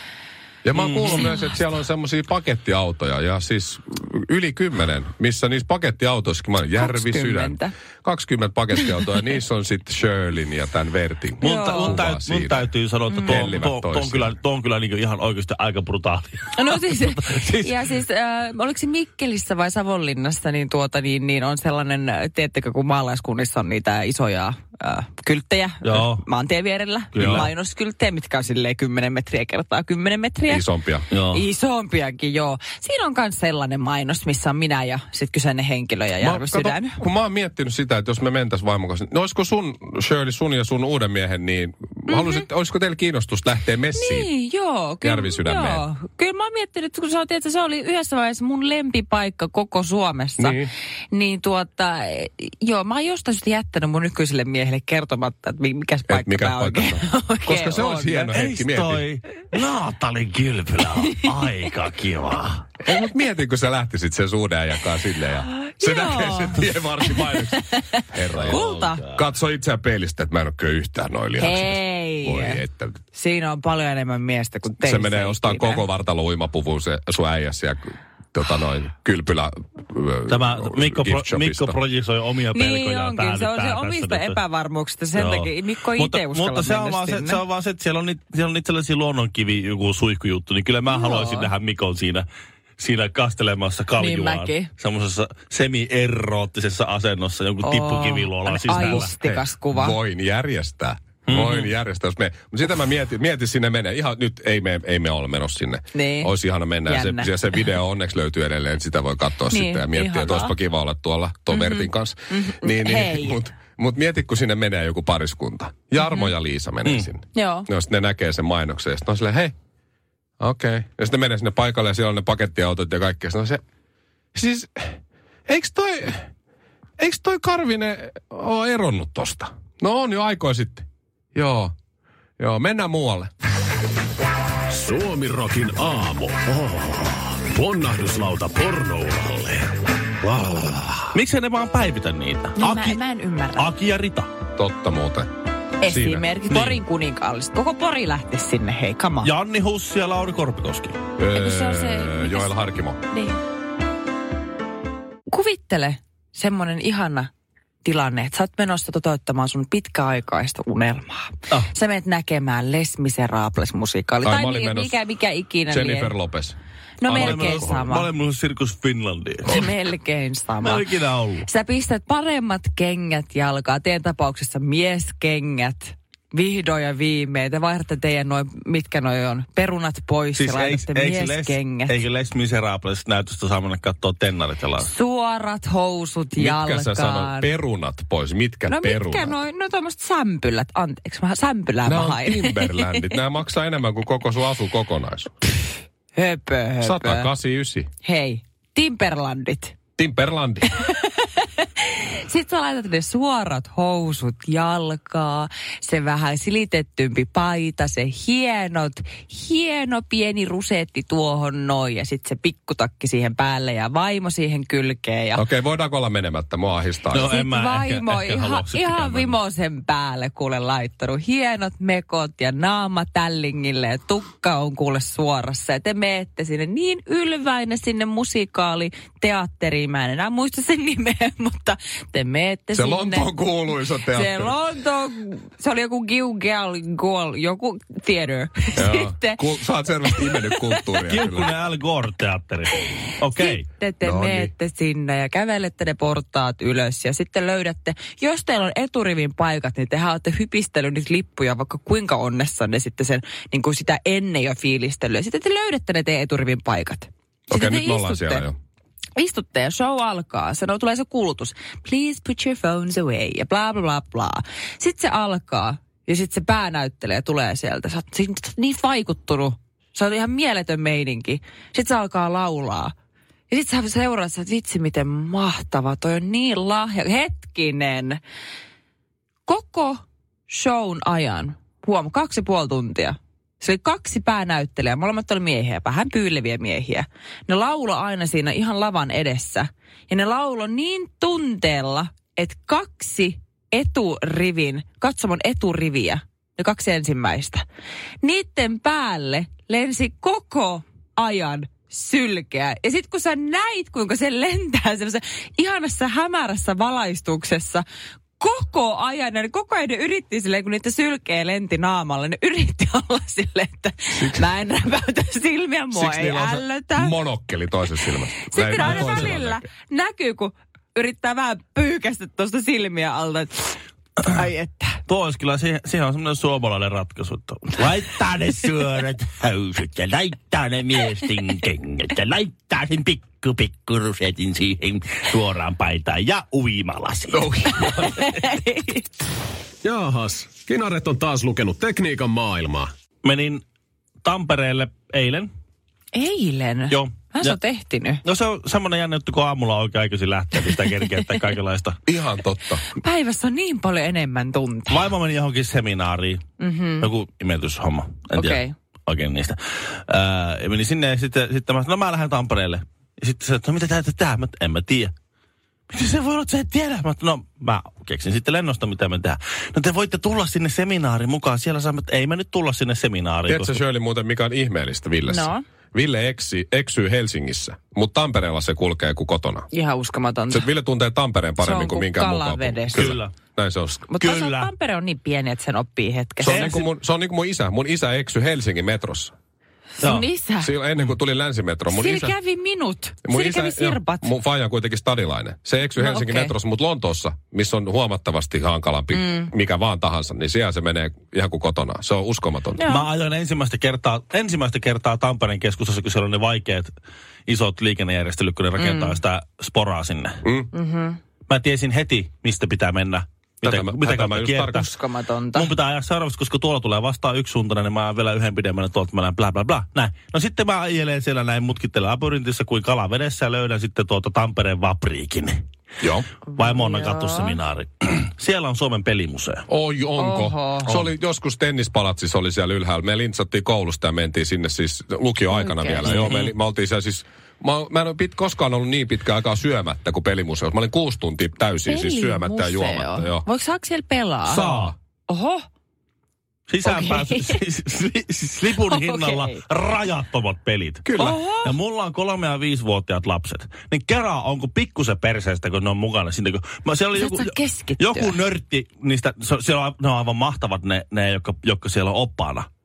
Ja Mm. mä oon kuullut myös, että siellä on semmoisia pakettiautoja, ja siis yli kymmenen, missä niissä pakettiautoissa, mä oon järvisydän. 20. 20 pakettiautoa, ja niissä on sitten Shirleyn ja tämän Vertin. Mun, Joo. tä, mun, kuva täy, mun siinä. täytyy sanoa, että tuo, Kellivät tuo, tuo on toisiaan. kyllä, tuo on kyllä niin ihan oikeasti aika brutaali. No siis, ja siis äh, oliko se Mikkelissä vai Savonlinnassa, niin tuota niin, niin on sellainen, äh, tiedättekö kun maalaiskunnissa on niitä isoja äh, kylttejä Joo. maantien vierellä, Niin Kyllä. mainoskylttejä, mitkä on silleen 10 metriä kertaa 10 metriä. Isompia. Joo. Isompiakin, joo. Siinä on myös sellainen mainos, missä on minä ja sitten kyseinen henkilö ja Järvi Sydän. kato, kun mä oon miettinyt sitä, että jos me mentäis vaimon kanssa, niin olisiko sun, Shirley, sun ja sun uuden miehen, niin mm-hmm. haluaisit, olisiko teillä kiinnostusta lähteä messiin? Mhm. Niin, joo. Kyllä, Järvisydämeen. Joo. Kyllä mä oon miettinyt, kun sä oot, että se oli yhdessä vaiheessa mun lempipaikka koko Suomessa. Niin. Niin. niin tuota, eh, joo, mä oon jostain syystä jättänyt mun nykyiselle miehelle kertomatta, että mi- mikäs paikka mikä mä paikka oikein, se on. oikein Koska se olisi on. hieno hetki Eikö No mieti. toi Naatalin kylpylä on aika kiva? Ei, mutta mietin, kun sä lähtisit sen suuden jakaa sille ja se Joo. näkee sen tien varsin mainoksen. Herra Jumala. Kulta. Katso itseä peilistä, että mä en ole kyllä yhtään noin lihaksista. Hei. Voi että. Siinä on paljon enemmän miestä kuin Se teissä. menee ostaa ikinä. koko vartalo uimapuvun se sun äijäs ja tota noin, kylpylä. ö, Tämä Mikko, No, gift pro, shopista. Mikko projisoi omia Niin pelkojaan. onkin, se on se omista epävarmuuksista. Sen takia Mikko ei itse uskalla Mutta se on, mennä vaan se, sinne. se on vaan se, että siellä on, niitä, siellä on niitä sellaisia luonnonkivi, joku suihkujuttu, niin kyllä mä haluaisin nähdä Mikon siinä, siinä kastelemassa kaljuaan. Niin mäkin. Semmoisessa semi-eroottisessa asennossa, jonkun Oo, tippukiviluolan tämmönen sisällä. Aistikas kuva. Mhm. Voin järjestää. Voin järjestää, jos me... Mutta sitä mä mietin, mietin sinne menee. Ihan nyt ei me, ei me ole menossa sinne. Niin. Olisi ihana mennä. Ja Se, Jännä. ja se video onneksi löytyy edelleen, sitä voi katsoa Niin, sitten ja miettiä, että ihanaa. Mhm. olisipa kiva olla tuolla tuon mm-hmm. Vertin kanssa. Mm-hmm. Niin, Hei. niin, mut, mut mieti, kun sinne menee joku pariskunta. Jarmo ja Liisa menee sinne. Mm-hmm. Mm. Joo. No sitten ne näkee sen mainoksen ja sitten on silleen, hei, okei. Okay. Ja sitten ne menee sinne paikalle ja siellä on ne pakettiautot ja kaikkea. Sitten on se, siis, eikö toi, eikö toi Karvinen ole eronnut tosta? No on jo aikoja sitten. Joo, joo, mennään muualle. Suomirokin aamu. Ponnahduslauta pornouralle. Miksei ne vaan päivitä niitä? No, mä, mä en ymmärrä. Aki ja Rita. Totta muuten. Esimerkiksi Porin kuninkaallista. Koko Pori lähti sinne, hei, come on. Janni Hussi ja Lauri Korpikoski. Öö, se on se- mikä Joel se- Harkimo. Niin. Kuvittele semmoinen ihana tilanne, että sä oot menossa toteuttamaan sun pitkäaikaista unelmaa. Ah. Oh. Sä menet näkemään Les Miserables musikaali. Tai Tai, mä olin mi- menossa mikä, mikä ikinä Jennifer lie. Lopez. No Mä olin melkein menossa- sama. Mä olen mun Sirkus Finlandia. Melkein sama. Mä en ikinä ollut. Sä pistät paremmat kengät jalkaan, teidän tapauksessa mieskengät. Vihdoin ja viimein. Te vaihdatte teidän noin, mitkä noi on, perunat pois siis ja laitatte Les, mieskengät. eikö Les Miserables näytöstä saa mennä katsoa tennarit ja laulaa? Suorat housut jalkaan. Mitkä sä sanoit? Perunat pois. Mitkä no perunat? No, mitkä noi, no tuommoiset sämpylät, anteeksi, mä sämpylää Nämä mä on hain. Timberlandit. Nämä maksaa enemmän kuin koko sun asu kokonaisuus. höpö, höpö. 189. Hei, Timberlandit. Timberlandi. Sitten sä laitat ne suorat housut jalkaa, se vähän silitettömpi paita, se hienot, hieno pieni rusetti tuohon noin ja sitten se pikkutakki siihen päälle ja vaimo siihen kylkeen ja Okei, voidaanko olla menemättä? Mua ahistaa. No, No. en Sitten mä vaimo ehkä- ehkä halua ihan, sit pitää ihan mennä. vimosen päälle kuule laittanut hienot mekot ja naama tällingille ja tukka on kuule suorassa. Ja te meette sinne niin ylväinen sinne musikaali-teatteriin. Mä en enää muista sen nimeä, mutta te meette Se sinne. Lontoon kuuluisa Se teatteri. Lontoon, se oli joku Giugal Goal, joku theater. Sitten, Ku, sä oot selvästi imennyt kulttuuria. kyllä. Kiukkunen Al Gore-teatteri. Okei. Okay. Sitten te No no, niin. menette sinne ja kävelette ne portaat ylös ja sitten löydätte, jos teillä on eturivin paikat, niin tehän olette hypistellyt niitä lippuja vaikka kuinka onnessanne sitten sen, niin kuin sitä ennen jo fiilistellyt. Ja Sitten te löydätte ne teidän eturivin paikat. Okei, Sitten te nyt me ollaan siellä jo. Istutte ja show alkaa. Sanoo, tulee se kuulutus. Please put your phones away ja bla bla bla bla. Sitten se alkaa ja sitten se päänäyttelijä tulee sieltä. Sä oot, sä oot niin vaikuttunut. Se on ihan mieletön meininki. Sitten se alkaa laulaa. Ja sitten sä seuraat, että vitsi miten mahtava, toi on niin lahja. Hetkinen. Koko shown ajan, huom, kaksi ja puoli tuntia. Se oli kaksi päänäyttelijää, molemmat oli miehiä, vähän pyyleviä miehiä. Ne laulo aina siinä ihan lavan edessä. Ja ne laulo niin tunteella, että kaksi eturivin, katsomon eturiviä, ne No kaksi ensimmäistä. Niiden päälle lensi koko ajan sylkeä. Ja sitten kun sä näit, kuinka se lentää sellaisessa ihanassa hämärässä valaistuksessa, koko ajan, ne koko ajan ne yritti silleen, kun niitä sylkeä lenti naamalle, ne yritti olla silleen, että mä en räpäytä silmiä, mua ei niillä on se ällötä. monokkeli toisessa silmässä. Sitten Näin, aina toisella välillä näkee. näkyy, kun yrittää vähän pyykästä tuosta silmiä alta. että Ai että. Tuo olisi kyllä, siihen, siihen on semmoinen suomalainen ratkaisu. että Laittaa ne suorat housut ja laittaa ne miesten kengät ja laittaa sen pikku pikku rusetin siihen suoraan paitaan ja uimalasi. No. Jaahas, Kinaret on taas lukenut tekniikan maailmaa. Menin Tampereelle eilen. Eilen? Joo. Hän Ja- on tehtinyt. No se on semmoinen jännä juttu, kun aamulla oikea-aikaisin lähtee, pitää kerkeä että kaikenlaista. Ihan totta. No Päivässä on niin paljon enemmän tunteja. Vaimo meni johonkin seminaariin. Mm-hmm. Joku imetyshomma. En Okei. tiedä oikein niistä. Öö, ja meni sinne ja sitten, sitten mä sanoin, no mä lähden Tampereelle. Ja sitten se, että no mitä tää tehdään? Mä, en mä tiedä. Miten se voi olla, että sä et tiedä? Mä, että no mä keksin sitten lennosta, mitä me tehdään. No te voitte tulla sinne seminaariin mukaan. Siellä saa, että ei mä nyt tulla sinne seminaariin. Tiedätkö Shirley muuten, mikä on ihmeellistä Villessä? No. Ville eksi, eksyy Helsingissä, mutta Tampereella se kulkee kuin kotona. Ihan uskamatonta. Se Ville tuntee Tampereen Mm. Se on paremmin kuin kuin minkään muun kala kaupungin. vedessä. Kyllä. Näin se on. Mutta Kyllä. Tampere on niin pieni, että sen oppii hetkessä. Se on, niin kuin mun, se on niin kuin mun isä. Mun isä eksyi Helsingin metrossa. Joo. Sun isä. Silloin ennen kuin tuli länsimetroon. Mun Siellä isä, kävi minut. mun Siellä kävi joo, sirpat. mun faija on kuitenkin stadilainen. Se eksyi No no, Helsingin okei. okay. metrossa, mutta Lontoossa, missä on huomattavasti hankalampi, mm. mikä vaan tahansa, niin siellä se menee ihan kuin kotona. Se on uskomatonta. Mä ajoin ensimmäistä kertaa, ensimmäistä kertaa Tampereen keskustassa, kun siellä on ne vaikeat isot liikennejärjestelyt, kun ne rakentaa mm. sitä sporaa sinne. Mm. Mä tiesin heti, mistä pitää mennä. Mitä, Tätä mä- mitä tätä kautta mä just kiertää. tarkoitin. Uskomatonta. Mun pitää ajaa seuraavaksi, koska tuolla tulee vastaan yksisuuntainen, niin mä ajan vielä yhden pidemmän tuolta, mä näen bla bla bla. Näin. No sitten mä ajelen siellä näin mutkittelen aborintissa kuin kala vedessä ja löydän sitten tuolta Tampereen vapriikin. Joo. Vai Monna katuseminaari. siellä on Suomen pelimuseo. Oi, onko? Oho. Oho. Se oli joskus tennispalatsissa oli siellä ylhäällä. Me lintsattiin koulusta ja mentiin sinne siis lukioaikana Oikein. Oikein. vielä. Joo, me, li- me oltiin siellä siis... Mä, oon- mä en ole pit, koskaan ollut niin pitkä aikaa syömättä kuin pelimuseossa. Mä olin kuusi tuntia täysin siis syömättä ja Pelimuseo. juomatta. Joo. Voiko saako siellä pelaa? Saa. Oho. Sisäänpääsy, Okei. siis, siis, siis lipun Okei. hinnalla rajattomat pelit. Kyllä. Oho. Ja mulla on kolme- ja viisivuotiaat lapset. Niin kerran onko pikkusen perseestä, kun ne on mukana siinä. Kun mä, siellä oli Saat joku, sä keskittyä? joku nörtti, niistä, se, siellä on, ne on aivan mahtavat ne, ne jotka, jotka siellä on oppaana.